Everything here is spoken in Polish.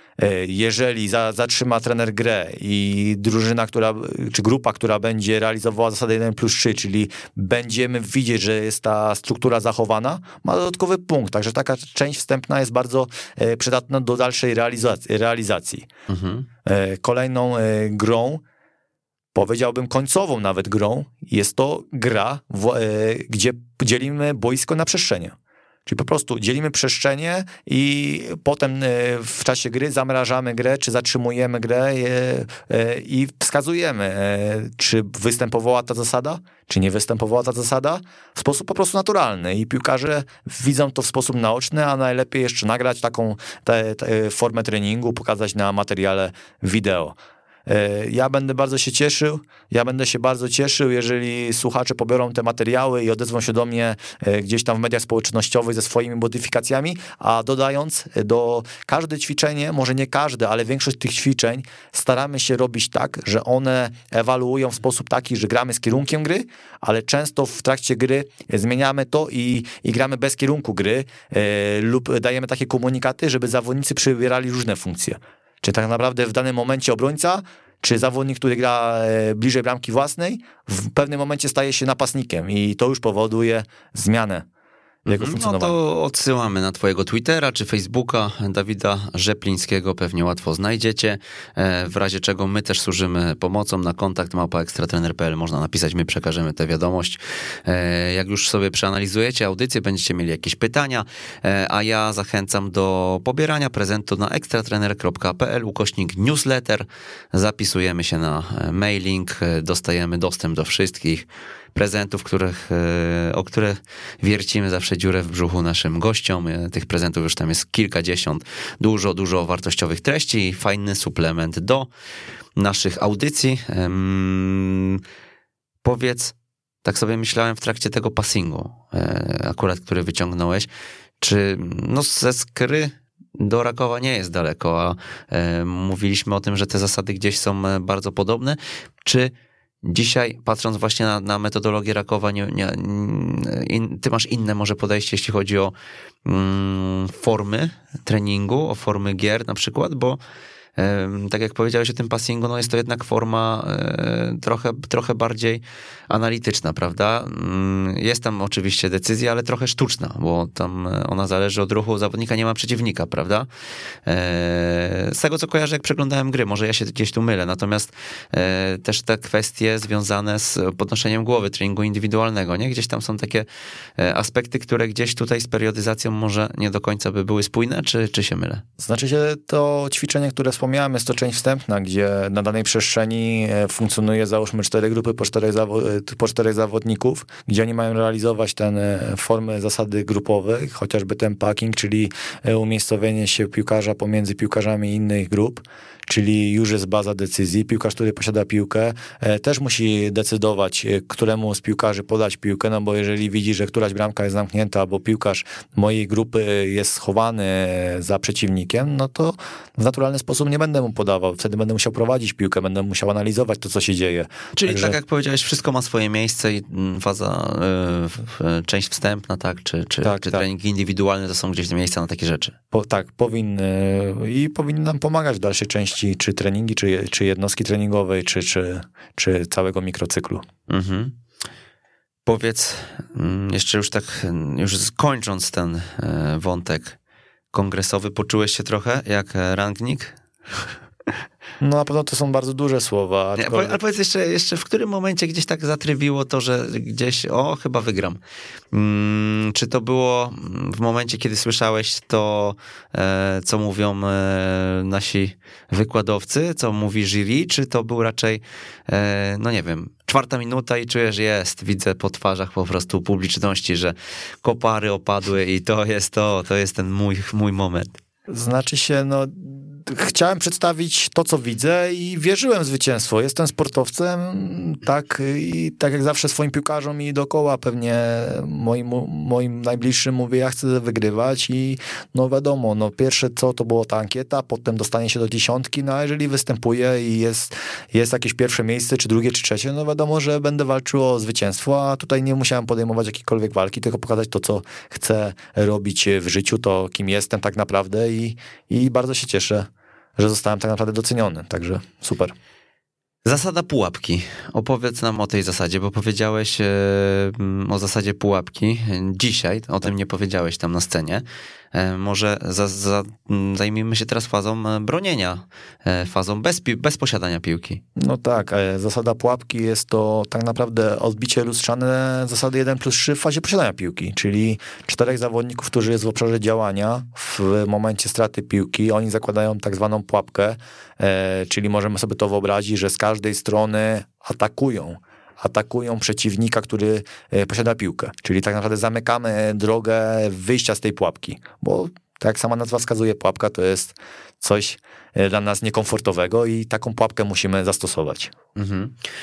E, jeżeli za, zatrzyma trener grę i drużyna, która, czy grupa, która będzie realizowała zasadę 1 plus 3, czyli będziemy widzieć, że jest ta struktura zachowana, ma dodatkowy punkt. Także taka część wstępna jest bardzo e, przydatna do dalszej realizacji. realizacji. Mhm. E, kolejną grą powiedziałbym końcową nawet grą, jest to gra, gdzie dzielimy boisko na przestrzenie. Czyli po prostu dzielimy przestrzenie i potem e, w czasie gry zamrażamy grę, czy zatrzymujemy grę e, e, i wskazujemy, czy występowała ta zasada, czy nie występowała ta zasada w sposób po prostu naturalny. I piłkarze widzą to w sposób naoczny, a najlepiej jeszcze nagrać taką te, te formę treningu, pokazać na materiale wideo. E, ja będę bardzo się cieszył, ja będę się bardzo cieszył, jeżeli słuchacze pobiorą te materiały i odezwą się do mnie e, gdzieś tam w mediach społecznościowych ze swoimi modyfikacjami, a dodając e, do każde ćwiczenie, może nie każde, ale większość tych ćwiczeń staramy się robić tak, że one ewaluują w sposób taki, że gramy z kierunkiem gry, ale często w trakcie gry zmieniamy to i, i gramy bez kierunku gry lub dajemy takie komunikaty, żeby zawodnicy przybierali różne funkcje. Czy tak naprawdę w danym momencie obrońca czy zawodnik, który gra e, bliżej bramki własnej, w pewnym momencie staje się napastnikiem i to już powoduje zmianę jego Mhm, No to odsyłamy na twojego Twittera czy Facebooka. Dawida Rzeplińskiego, pewnie łatwo znajdziecie. E, W razie czego my też służymy pomocą. Na kontakt małpa ekstratrener.pl można napisać, my przekażemy tę wiadomość. E, Jak już sobie przeanalizujecie audycję, będziecie mieli jakieś pytania, e, a ja zachęcam do pobierania prezentu na ekstratrener.pl ukośnik newsletter. Zapisujemy się na mailing, dostajemy dostęp do wszystkich prezentów, których, e, o które wiercimy zawsze dziurę w brzuchu naszym gościom. E, Tych prezentów już tam jest kilkadziesiąt. Dużo, dużo wartościowych treści i fajny suplement do naszych audycji. Powiedz, tak sobie myślałem w trakcie tego passingu, e, akurat, który wyciągnąłeś, czy no ze skry do Rakowa nie jest daleko, a mówiliśmy o tym, że te zasady gdzieś są bardzo podobne. Czy dzisiaj, patrząc właśnie na, na metodologię Rakowa, nie, nie, in, ty masz inne może podejście, jeśli chodzi o mm, formy treningu, o formy gier na przykład, bo tak jak powiedziałeś o tym passingu, no jest to jednak forma e, trochę, trochę bardziej analityczna, prawda? Mm, Jest tam oczywiście decyzja, ale trochę sztuczna, bo tam e, ona zależy od ruchu zawodnika, nie ma przeciwnika, prawda? E, Z tego co kojarzę, jak przeglądałem gry, może ja się gdzieś tu mylę, natomiast też te kwestie związane z podnoszeniem głowy, treningu indywidualnego, nie? Gdzieś tam są takie aspekty, które gdzieś tutaj z periodyzacją może nie do końca by były spójne, czy, czy się mylę? Znaczy się to ćwiczenie, które wspomniałem, jest to część wstępna, gdzie na danej przestrzeni e, funkcjonuje załóżmy cztery grupy po czterech, zawo- e, po czterech zawodników, gdzie oni mają realizować ten e, formy zasady grupowe, chociażby ten packing, czyli umiejscowienie się piłkarza pomiędzy piłkarzami innych grup, czyli już jest baza decyzji. Piłkarz, który posiada piłkę, e, też musi decydować, e, któremu z piłkarzy podać piłkę, no bo jeżeli widzi, że któraś bramka jest zamknięta, albo piłkarz mojej grupy jest schowany za przeciwnikiem, no to w naturalny sposób nie będę mu podawał. Wtedy będę musiał prowadzić piłkę, będę musiał analizować to, co się dzieje. Czyli Także- tak jak powiedziałeś, wszystko ma swoje miejsce i mm, faza, część wstępna, tak, czy, czy, Tak, czy tak. treningi indywidualne to są gdzieś miejsca na takie rzeczy. Po, tak, powinny i powinny nam pomagać w dalszej części, czy treningi, czy, czy jednostki treningowej, czy, czy, czy całego mikrocyklu. Mhm. Powiedz, mm, jeszcze już tak, już kończąc ten e, wątek kongresowy, poczułeś się trochę jak e, rangnik? No na pewno to są bardzo duże słowa. Nie, aczkolwiek- ale powiedz jeszcze, jeszcze, w którym momencie gdzieś tak zatrybiło to, że gdzieś, o, chyba wygram. Mm, czy to było w momencie, kiedy słyszałeś to, e, co mówią e, nasi wykładowcy, co mówi jury, czy to był raczej, e, no nie wiem, czwarta minuta i czujesz, jest, widzę po twarzach po prostu publiczności, że kopary opadły i to jest to, to jest ten mój, mój moment. Znaczy się, no, chciałem przedstawić to, co widzę i wierzyłem w zwycięstwo. Jestem sportowcem, tak, i tak jak zawsze swoim piłkarzom i dookoła pewnie moim, moim najbliższym mówię, ja chcę wygrywać i no wiadomo, no pierwsze co to było ta ankieta, potem dostanie się do dziesiątki, no a jeżeli występuję i jest, jest jakieś pierwsze miejsce, czy drugie, czy trzecie, no wiadomo, że będę walczył o zwycięstwo, a tutaj nie musiałem podejmować jakiejkolwiek walki, tylko pokazać to, co chcę robić w życiu, to kim jestem tak naprawdę i, i bardzo się cieszę, że zostałem tak naprawdę doceniony, także super. Zasada pułapki. Opowiedz nam o tej zasadzie, bo powiedziałeś e, mm, o zasadzie pułapki dzisiaj, o tym nie powiedziałeś tam na scenie. E, może za, za, zajmijmy się teraz fazą e, bronienia, e, fazą bez, bez posiadania piłki. No tak, zasada pułapki jest to tak naprawdę odbicie lustrzane zasady 1 plus 3 w fazie posiadania piłki, czyli czterech zawodników, którzy jest w obszarze działania w momencie straty piłki, oni zakładają tak zwaną pułapkę, czyli możemy sobie to wyobrazić, że z każdej strony atakują atakują przeciwnika, który e, posiada piłkę. Czyli tak naprawdę zamykamy drogę wyjścia z tej pułapki, bo tak jak sama nazwa wskazuje, pułapka to jest coś e, dla nas niekomfortowego i taką pułapkę musimy zastosować. Mhm.